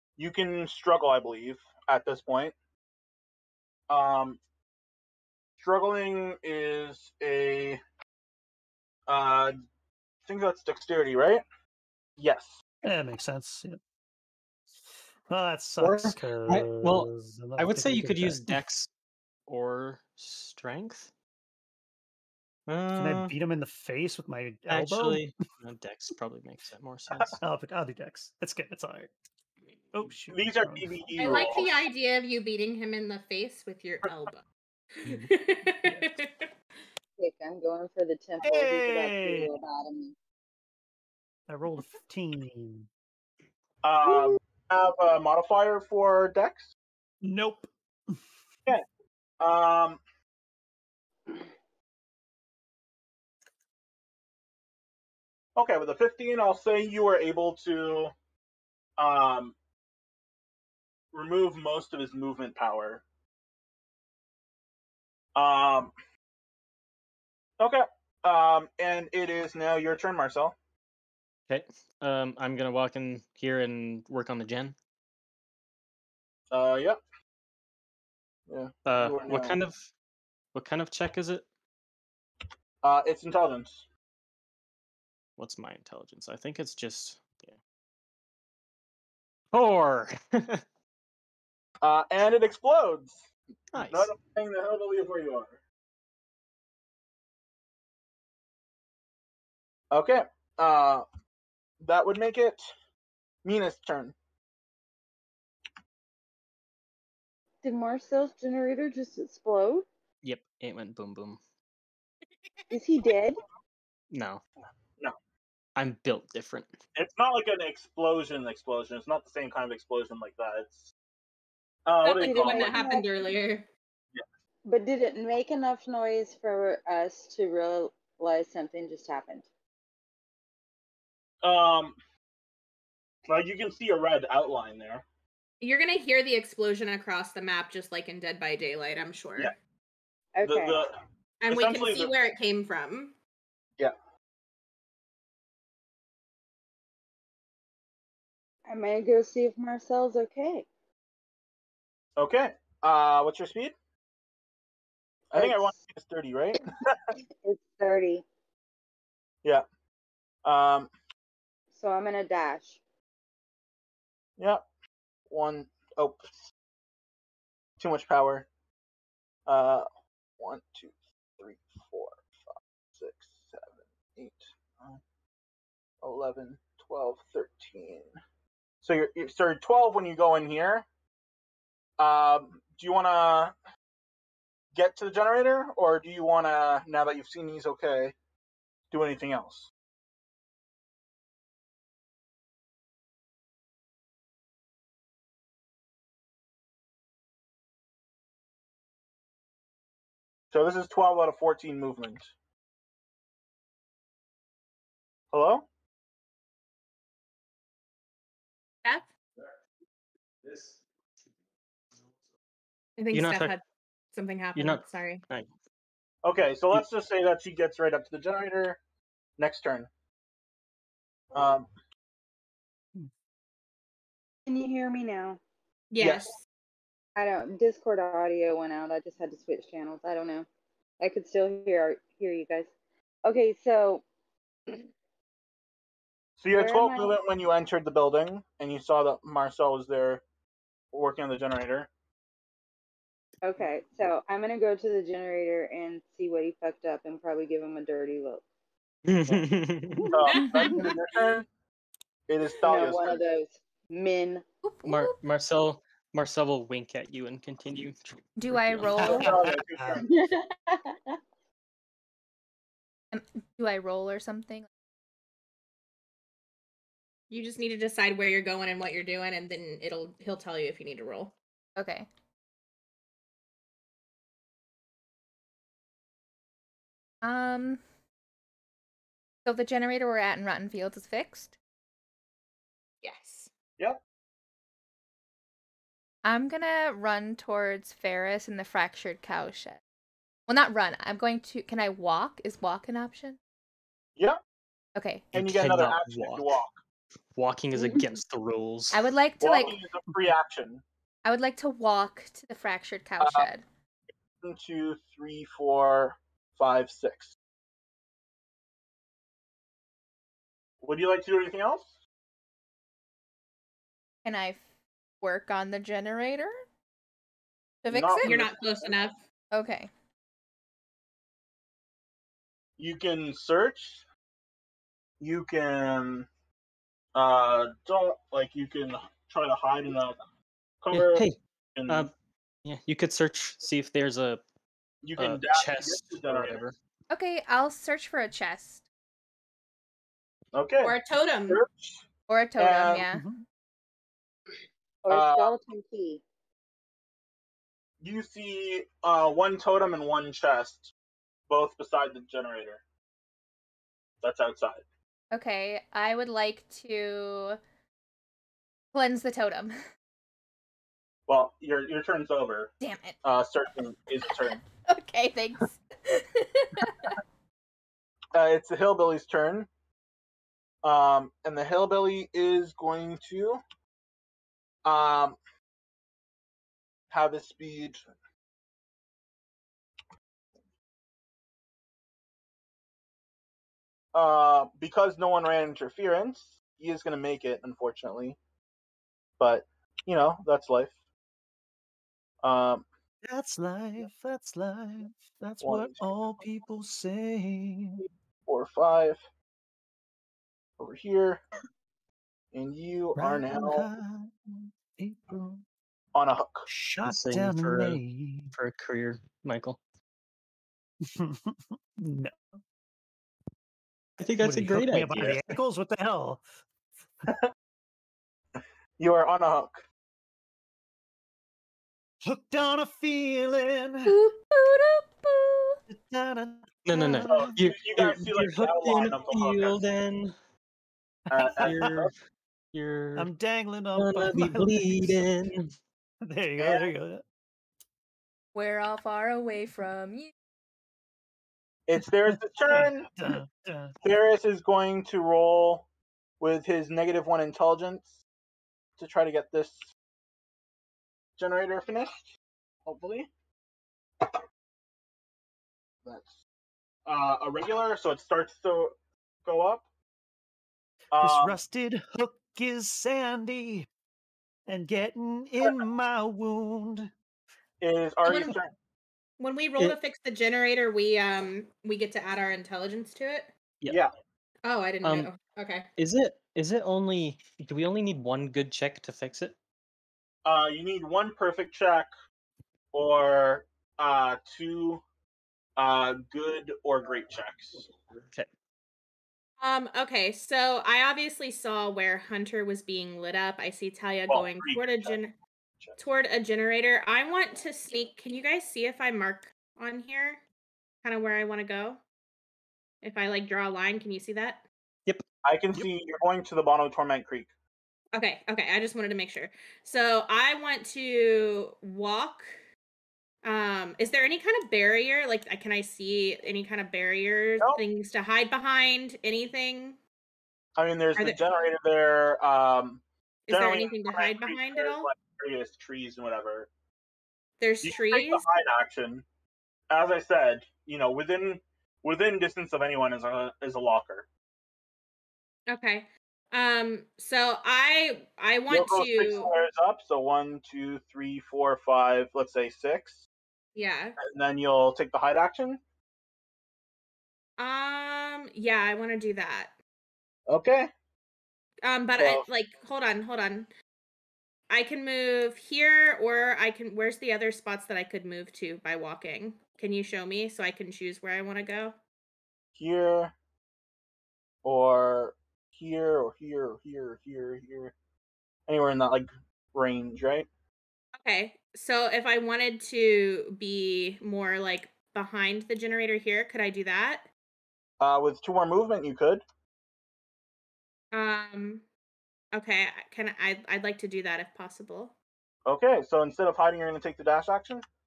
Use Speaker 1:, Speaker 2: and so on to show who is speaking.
Speaker 1: you can struggle, I believe, at this point. Um, struggling is a, uh, I think that's dexterity, right? Yes.
Speaker 2: Yeah, that makes sense. Yeah. Well, that sucks.
Speaker 3: I- well,
Speaker 2: 'cause I'm
Speaker 3: I would say you could use. Dex or Strength.
Speaker 2: Can I
Speaker 3: Uh,
Speaker 2: beat him in the face with my elbow?
Speaker 3: actually, no, Dex probably makes that more sense.
Speaker 2: I'll, I'll do Dex. It's good. It's all right. Oh shoot!
Speaker 1: These are PVE.
Speaker 4: I like the idea of you beating him in the face with your elbow.
Speaker 5: Mm-hmm. I'm going for the temple.
Speaker 2: Hey! I rolled a 15.
Speaker 1: Uh, have a modifier for Dex?
Speaker 2: Nope. Okay.
Speaker 1: Um. Okay, with a 15, I'll say you were able to um, remove most of his movement power. Um, okay, um, and it is now your turn, Marcel.
Speaker 3: Okay. Um, I'm gonna walk in here and work on the gen.
Speaker 1: Uh, yep.
Speaker 3: Uh,
Speaker 1: You are
Speaker 3: what kind of what kind of check is it?
Speaker 1: Uh, it's intelligence.
Speaker 3: What's my intelligence? I think it's just yeah. Four.
Speaker 1: Uh, and it explodes.
Speaker 3: nice.
Speaker 1: Notifying the hillbilly of where you are. Okay. Uh, that would make it Mina's turn.
Speaker 5: Did Marcel's generator just explode?
Speaker 3: Yep, it went boom boom.
Speaker 5: Is he dead?
Speaker 3: No.
Speaker 1: No.
Speaker 3: I'm built different.
Speaker 1: It's not like an explosion explosion. It's not the same kind of explosion like that. It's uh, what
Speaker 4: Not
Speaker 1: do
Speaker 4: like the
Speaker 1: call
Speaker 4: one
Speaker 1: it?
Speaker 4: that happened earlier.
Speaker 5: But did it make enough noise for us to realize something just happened?
Speaker 1: Um, like you can see a red outline there.
Speaker 4: You're gonna hear the explosion across the map, just like in Dead by Daylight. I'm sure.
Speaker 1: Yeah.
Speaker 5: Okay.
Speaker 1: The, the,
Speaker 4: And we can see
Speaker 1: the-
Speaker 4: where it came from. Yeah.
Speaker 5: I'm gonna go see if Marcel's okay.
Speaker 1: Okay. Uh, what's your speed? I think I want
Speaker 5: It's-
Speaker 1: it's thirty, right?
Speaker 5: It's 30, Yeah.
Speaker 1: um,
Speaker 5: so I'm gonna dash.
Speaker 1: yeah. One oh, too much power. Uh, one, two, three, four, five, six, seven, eight, nine, eleven, twelve, thirteen. So you're, you're so you're twelve when you go in here. Um, do you want to get to the generator, or do you want to now that you've seen he's okay, do anything else? So this is 12 out of 14 movement. Hello?
Speaker 4: Steph? I think
Speaker 3: You're
Speaker 4: Steph
Speaker 3: talk-
Speaker 4: had something happen.
Speaker 3: not-
Speaker 4: Sorry.
Speaker 1: Okay, so let's just say that she gets right up to the generator. Next turn. Um,
Speaker 5: Can you hear me now?
Speaker 4: Yes.
Speaker 1: Yes.
Speaker 5: I don't. Discord audio went out. I just had to switch channels. I don't know. I could still hear hear you guys. Okay, so
Speaker 1: so you had 12 movement when you entered the building, and you saw that Marcel was there working on the generator.
Speaker 5: Okay, so I'm gonna go to the generator and see what he fucked up and probably give him a dirty look.
Speaker 1: That's your turn. It is
Speaker 5: You know,
Speaker 1: Thalia's
Speaker 5: one of those men.
Speaker 3: Mar- Marcel Marcel will wink at you and continue.
Speaker 6: Do I roll?
Speaker 1: Thalia, it's your turn.
Speaker 6: Do I roll or something?
Speaker 4: You just need to decide where you're going and what you're doing, and then it'll he'll tell you if you need to roll.
Speaker 6: Okay. Um. So the generator we're at in Rotten Fields is fixed.
Speaker 4: Yes. Yep.
Speaker 6: I'm gonna run towards Theris and the fractured cow shed. Well, not run. I'm going to. Can I walk? Is walk an option?
Speaker 1: Yep.
Speaker 6: Okay.
Speaker 1: and
Speaker 3: You
Speaker 1: you get another
Speaker 3: cannot
Speaker 1: action if
Speaker 3: walk.
Speaker 1: walk.
Speaker 3: Walking is against the rules.
Speaker 6: I would like to
Speaker 1: Walking
Speaker 6: like.
Speaker 1: is a free action.
Speaker 6: I would like to walk to the fractured cow
Speaker 1: Uh,
Speaker 6: shed.
Speaker 1: One, two, three, four, five, six. Would you like to do anything else?
Speaker 6: Can I work on the generator to fix
Speaker 1: Not
Speaker 6: it?
Speaker 4: You're not close enough.
Speaker 6: Okay.
Speaker 1: You can search. You can, uh, don't like you can try to hide in a
Speaker 3: Yeah, hey,
Speaker 1: and
Speaker 3: um, yeah, you could search see if there's a,
Speaker 1: you can dash to get
Speaker 3: chest or whatever.
Speaker 6: Okay, I'll search for a chest
Speaker 1: Okay.
Speaker 4: Or a totem.
Speaker 1: Search.
Speaker 6: or a totem.
Speaker 1: Um,
Speaker 6: yeah.
Speaker 2: Mhm.
Speaker 5: Or a
Speaker 1: Uh,
Speaker 5: skeleton key.
Speaker 1: You see uh, one totem and one chest, both beside the generator. That's outside.
Speaker 6: Okay, I would like to cleanse the totem.
Speaker 1: Well, your your turn's over.
Speaker 6: Damn it.
Speaker 1: Uh, certain is a turn.
Speaker 6: Okay, thanks.
Speaker 1: Uh, it's the hillbilly's turn. Um, and the hillbilly is going to um have a speed. Uh, because no one ran interference, he is going to make it, unfortunately. But you know that's life. Um,
Speaker 2: That's life. That's life. That's
Speaker 1: One,
Speaker 2: what
Speaker 1: two,
Speaker 2: all people say.
Speaker 1: four, five. Over here, and you are now
Speaker 2: April,
Speaker 1: on a hook.
Speaker 2: shot down
Speaker 3: for a- for a career, Michael.
Speaker 2: no.
Speaker 3: I think
Speaker 2: What,
Speaker 3: that's a
Speaker 2: did he
Speaker 3: great
Speaker 2: me up by
Speaker 3: idea.
Speaker 2: the ankles? What the hell?
Speaker 1: You are on a hook.
Speaker 2: Hooked on a feeling.
Speaker 6: Boop, boo, doo, boo.
Speaker 3: No, no, no.
Speaker 1: Oh,
Speaker 3: You,
Speaker 1: you
Speaker 3: you're,
Speaker 1: guys see,
Speaker 3: you're
Speaker 1: like, the
Speaker 3: hooked in
Speaker 1: outline
Speaker 3: a
Speaker 1: of the
Speaker 3: field and
Speaker 1: Uh,
Speaker 3: you're you're
Speaker 2: I'm dangling up
Speaker 3: gonna be
Speaker 2: my legs.
Speaker 3: bleeding.
Speaker 2: There you go. There you go.
Speaker 6: We're all far away from you.
Speaker 1: It's Theris' turn.
Speaker 2: Dun, dun.
Speaker 1: Theris is going to roll with his negative one intelligence to try to get this generator finished. Hopefully. That's uh, a regular, so it starts to go up.
Speaker 2: This
Speaker 1: Um,
Speaker 2: rusted hook is sandy and getting in my wound.
Speaker 1: is Ari's
Speaker 4: When-
Speaker 1: turn.
Speaker 4: When we roll
Speaker 3: It-
Speaker 4: to fix the generator, we um we get to add our intelligence to it.
Speaker 3: Yeah.
Speaker 1: Yeah.
Speaker 4: Oh, I didn't
Speaker 3: Um,
Speaker 4: know. Okay.
Speaker 3: Is it is it only do we only need one good check to fix it?
Speaker 1: Uh, you need one perfect check or uh, two uh, good or great checks.
Speaker 3: Okay.
Speaker 4: Um, okay, so I obviously saw where Hunter was being lit up. I see Talia
Speaker 1: Well,
Speaker 4: going toward a gen toward a generator. I want to sneak. Can you guys see if I mark on here kind of where I want to go? If I like draw a line, can you see that? Yep.
Speaker 1: I can see you're going to the bottom of Torment Creek.
Speaker 4: Okay, okay. I just wanted to make sure. So I want to walk. Um, is there any kind of barrier? Like, can I see any kind of barrier
Speaker 1: No.
Speaker 4: things to hide behind? Anything?
Speaker 1: I mean, there's
Speaker 4: Are
Speaker 1: the
Speaker 4: there-
Speaker 1: generator there. Um,
Speaker 4: Is there anything to hide behind at all?
Speaker 1: Like various trees and whatever.
Speaker 4: There's
Speaker 1: You can take
Speaker 4: trees.
Speaker 1: the hide action. As I said, you know, within within distance of anyone is a is a locker.
Speaker 4: Okay. Um. So I I want
Speaker 1: six
Speaker 4: to.
Speaker 1: squares up, so one, two, three, four, five. Let's say six,
Speaker 4: Yeah.
Speaker 1: and then you'll take the hide action.
Speaker 4: Um. Yeah. I want to do that.
Speaker 1: Okay.
Speaker 4: Um. But
Speaker 1: Well-
Speaker 4: I like. Hold on. Hold on. I can move here, or I can. Where's the other spots that I could move to by walking? Can you show me so I can choose where I want to go?
Speaker 1: Here, or here, or here, or here, or here, or here. Anywhere in that like range, right?
Speaker 4: Okay. So if I wanted to be more like behind the generator here, could I do that?
Speaker 1: Uh, with two more movement, you could.
Speaker 4: Um. Okay. I- Can I? I'd like to do that if possible.
Speaker 1: Okay, so instead of hiding, you're gonna take the dash action.